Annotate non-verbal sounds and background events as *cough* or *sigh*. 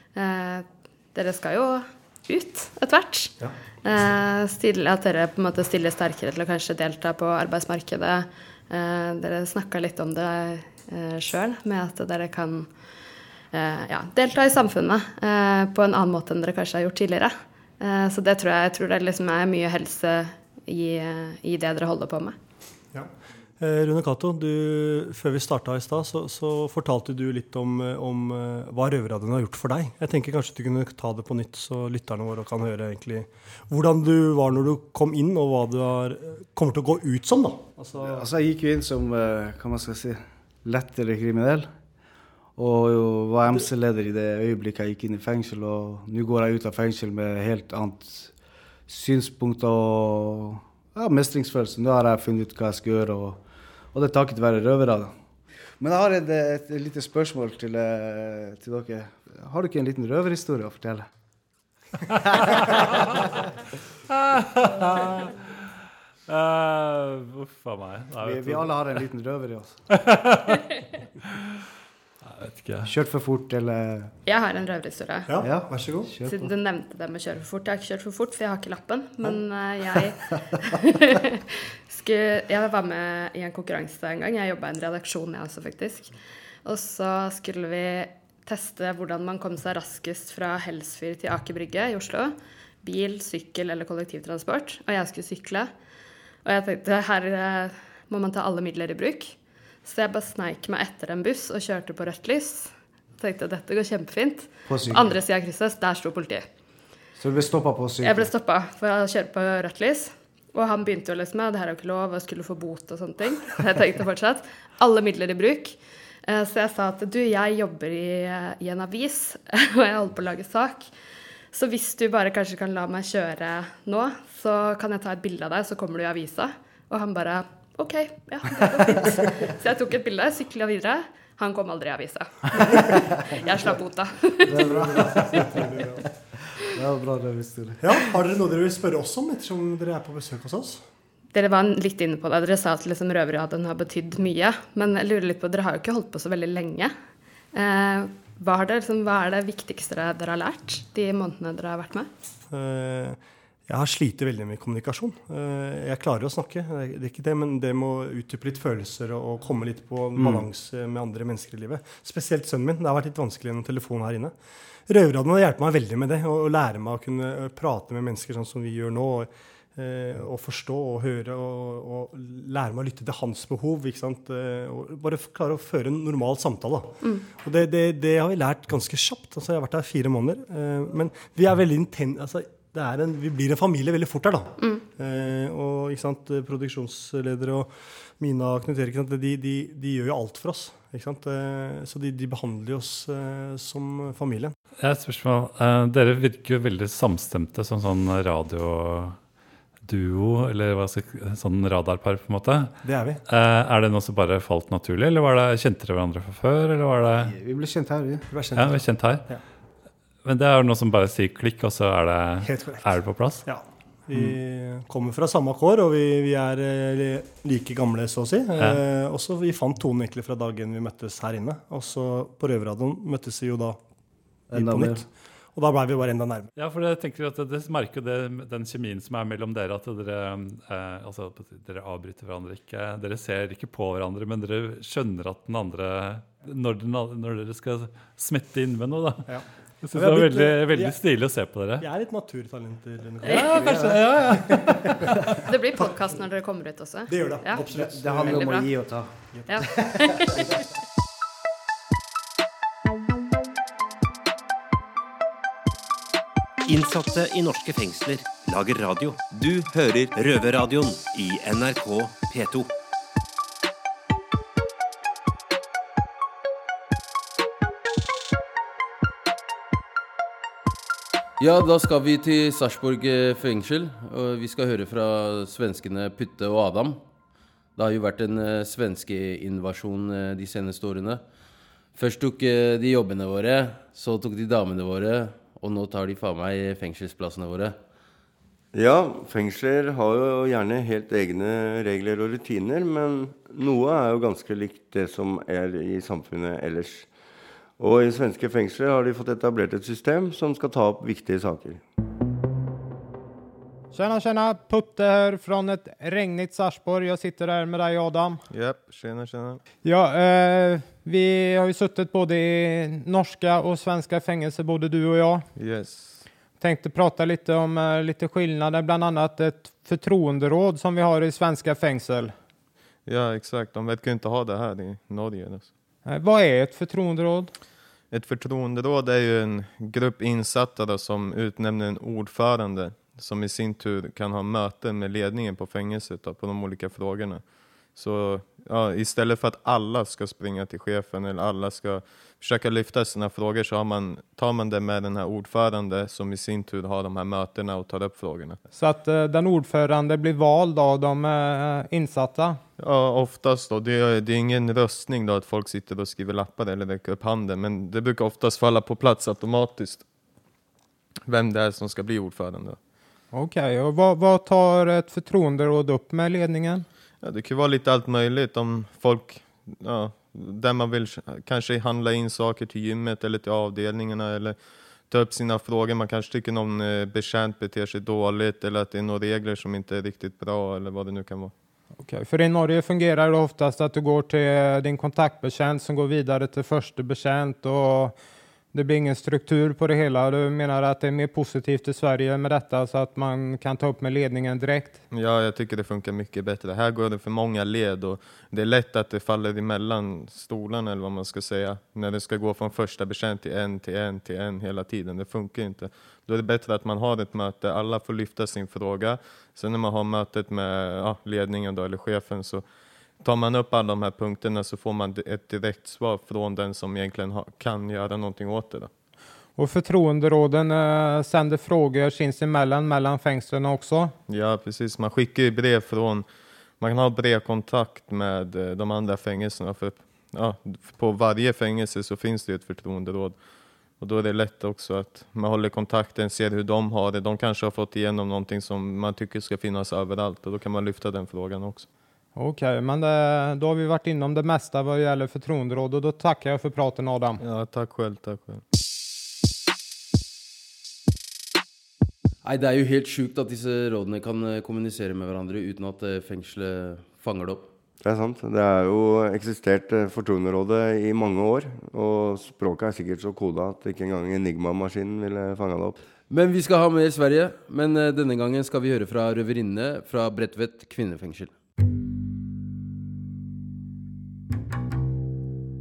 Eh, dere skal jo ut etter hvert. Eh, at dere på en måte stiller sterkere til å kanskje delta på arbeidsmarkedet. Eh, dere snakka litt om det eh, sjøl, med at dere kan eh, ja, delta i samfunnet eh, på en annen måte enn dere kanskje har gjort tidligere. Så det tror jeg, jeg tror det liksom er mye helse i, i det dere holder på med. Ja. Eh, Rune Cato, før vi starta i stad, så, så fortalte du litt om, eh, om eh, hva Røverradioen har gjort for deg. Jeg tenker kanskje du kunne ta det på nytt, så lytterne våre kan høre egentlig hvordan du var når du kom inn, og hva du har, kommer til å gå ut som. da. Altså, Altså, jeg gikk jo inn som hva man skal si, lettere kriminell. Og jo var MC-leder i det øyeblikket jeg gikk inn i fengsel. Og nå går jeg ut av fengsel med helt annet synspunkt og ja, mestringsfølelse. Nå har jeg funnet ut hva jeg skal gjøre, og, og det er takket være røvere. Men jeg har et, et, et lite spørsmål til, eh, til dere. Har du ikke en liten røverhistorie å fortelle? Uh, *laughs* uff a meg. Nei, Vi, vi alle har en liten røver i oss. *laughs* Jeg vet ikke. Kjørt for fort eller Jeg har en røverhistorie. Ja, Ja. vær så god. Siden du nevnte det med kjøre for fort. Jeg har ikke kjørt for fort, for jeg har ikke lappen. Men eh, jeg *laughs* skulle, Jeg var med i en konkurranse en gang. Jeg jobba i en redaksjon, jeg også, faktisk. Og så skulle vi teste hvordan man kom seg raskest fra Helsfyr til Aker Brygge i Oslo. Bil, sykkel eller kollektivtransport. Og jeg skulle sykle. Og jeg tenkte her eh, må man ta alle midler i bruk. Så jeg bare sneik meg etter en buss og kjørte på rødt lys. Tenkte dette går kjempefint. På På andre sida av krysset, der sto politiet. Så du ble stoppa på sykkel? Jeg ble stoppa for å kjøre på rødt lys. Og han begynte jo liksom med det her er jo ikke lov, og skulle få bot og sånne ting. Jeg tenkte fortsatt alle midler i bruk. Eh, Så jeg sa at du, jeg jobber i, i en avis, *laughs* og jeg holder på å lage sak. Så hvis du bare kanskje kan la meg kjøre nå, så kan jeg ta et bilde av deg, så kommer du i avisa. Og han bare OK, ja, det går fint. Så jeg tok et bilde, sykla videre. Han kom aldri i avisa. *laughs* Jeg slapp bota. Det er bra. *laughs* Det var bra røverhistorie. Ja, Har dere noe dere vil spørre oss om ettersom dere er på besøk hos oss? Dere var litt inne på det. Dere sa at liksom røverradioen har betydd mye. Men jeg lurer litt på, dere har jo ikke holdt på så veldig lenge. Eh, hva, har dere, liksom, hva er det viktigste dere har lært de månedene dere har vært med? Eh, Jeg har slitt veldig med kommunikasjon. Eh, Jeg klarer å snakke, det er- ikke det, men det må utdype litt følelser og komme litt på balanse med andre mennesker i livet. Spesielt sønnen min. Det har vært litt vanskelig gjennom telefonen her inne. Røverradioen har hjulpet meg veldig med det, å å lære meg å kunne eh, prate med mennesker sånn som vi gjør nå. og eh, forstå og høre og, og lære meg å lytte til hans behov. Eh, bare klare å føre en normal samtale. Mm. Og det, det, det har vi lært ganske kjapt. altså Jeg har vært her fire måneder. men vi er veldig intense. altså, en, vi blir en familie veldig fort her, da. Eh, og ikke sant, produksjonsledere og Mina og Knut Erik de, de, de gjør jo alt for oss. Ikke sant? Eh, så de, de behandler oss eh, som familien. Jeg har et spørsmål. Eh, dere virker jo veldig samstemte som sånn radioduo, eller hva skal sånn radarpar, på en måte. Det er vi. Eh, er det noe som bare falt naturlig, eller var det, kjente dere hverandre fra før? Eller var det Vi ble kjent her, vi. Vi er kjent. Ja, vi ble kjent her. Ja. Men det er noe som bare sier klikk, og så er det, Helt er det på plass? Ja. Vi kommer fra samme kår, og vi, vi er eh, like gamle, så å si. Eh, også, Vi fant tonen egentlig fra dagen vi møttes her inne. Og så på Røverradioen møttes vi jo da mer. nytt. Og da blei vi bare enda nærmere. Ja, for jeg tenker at det merker jo det, den kjemien som er mellom dere, at dere, eh, altså, dere avbryter hverandre ikke. Dere ser ikke på hverandre, men dere skjønner at den andre Når, den, når dere skal smette inn med noe, da. Ja. Jeg syns det var blitt, veldig, veldig er- stilig å se på dere. Jeg er litt naturtalenter. Ja, kanskje. Ja, ja. Det blir podkast når dere kommer ut også. Det gjør det. Ja. Absolutt. Det handler om å gi og ta. Ja. *laughs* Innsatte i norske fengsler lager radio. Du hører Røverradioen i NRK P2. Ja, da skal vi til Sarpsborg eh, fengsel. Og vi skal høre fra svenskene Putte og Adam. Det har jo vært en uh, svenskeinvasjon uh, de seneste årene. Først tok eh, de jobbene våre, så tok de damene våre, og nå tar de faen meg fengselsplassene våre. Ja, fengsler har jo gjerne helt egne regler og rutiner, men noe er jo ganske likt det som er i samfunnet ellers. Og i svenske fengsler har de fått etablert et system som skal ta opp viktige saker. Tjena, tjena! Putte her fra et regnet Sarpsborg. Jeg sitter her med deg, Adam. Yep. tjena, tjena. Ja, eh, vi har jo sittet både i norske og svenske fengsler, både du og jeg. Yes. Tenkte prate litt om uh, litt skillnader, bl.a. et fortroenderåd förtroenderåd som vi har i svenske fengsel. Ja, exakt. De vet ikke ha det her i Norge. Alltså. Eh, vad är ett förtroenderåd? Ett förtroenderåd är ju en grupp insatta som utnämner en ordförande som i sin tur kan ha möten med ledningen på fängelset på de olika frågorna. Så ja, istället för att alla ska springa till chefen eller alla ska försöka lyfta sina frågor så har man, tar man det med den här ordförande som i sin tur har de här mötena och tar upp frågorna. Så att eh, den ordförande blir vald av de eh, insatta. Ja, oftast då. Det är, det är ingen röstning då att folk sitter och skriver lappar eller räcker upp handen, men det brukar oftast falla på plats automatiskt vem det är som ska bli ordförande. Okej, och vad, vad tar ett förtroenderåd upp med ledningen? Ja, det kan være lite allt möjligt om folk, ja, där man vill kanske handla in saker till gymmet eller till avdelningarna eller ta upp sina frågor. Man kanske tycker någon eh, betjänt beter sig dåligt eller att det är några regler som inte är riktigt bra eller vad det nu kan vara. Okay, för i Norge fungerar det oftast att du går till din kontaktbetjänt som går vidare till första betjänt och det blir ingen struktur på det hele. Du mener at det er mer positivt i Sverige med dette, så at man kan ta opp med ledningen direkt? Ja, jeg tycker det funker mye bedre. Her går det for mange led og det er lett at det faller emellan stolene, eller hva man skal si, når det skal gå fra første beskjed til en, til en, til en hele tiden. Det funker ikke. Da er det bedre at man har et møte, alle får lyfta sin fråga. Så når man har møtet med ja, ledningen da, eller chefen så tar man upp alla de här punkterna så får man ett direkt svar från den som egentligen ha, kan göra någonting åt det. Då. Och förtroenderåden eh, sänder frågor sinsemellan mellan fängelserna också? Ja, precis. Man skickar ju brev från, man kan ha brevkontakt med eh, de andra fängelserna. För, ja, på varje fängelse så finns det ett förtroenderåd. Och då är det lätt också att man håller kontakten, ser hur de har det. De kanske har fått igenom någonting som man tycker ska finnas överallt och då kan man lyfta den frågan också. Okej, men det, då har vi varit inom det mesta vad gäller förtroenderåd och då tackar jag för praten Adam. Ja, tack själv, tack själv. Nei, Det er jo helt sjukt at disse rådene kan eh, kommunisere med hverandre uten at eh, fengselet fanger det opp. Det er sant. Det har jo eksistert eh, Fortroenderådet i mange år. Og språket er sikkert så koda at ikke engang Enigma-maskinen ville fanga det opp. Men vi skal ha mer Sverige. Men eh, denne gangen skal vi høre fra røverinnene fra Bredtvet kvinnefengsel.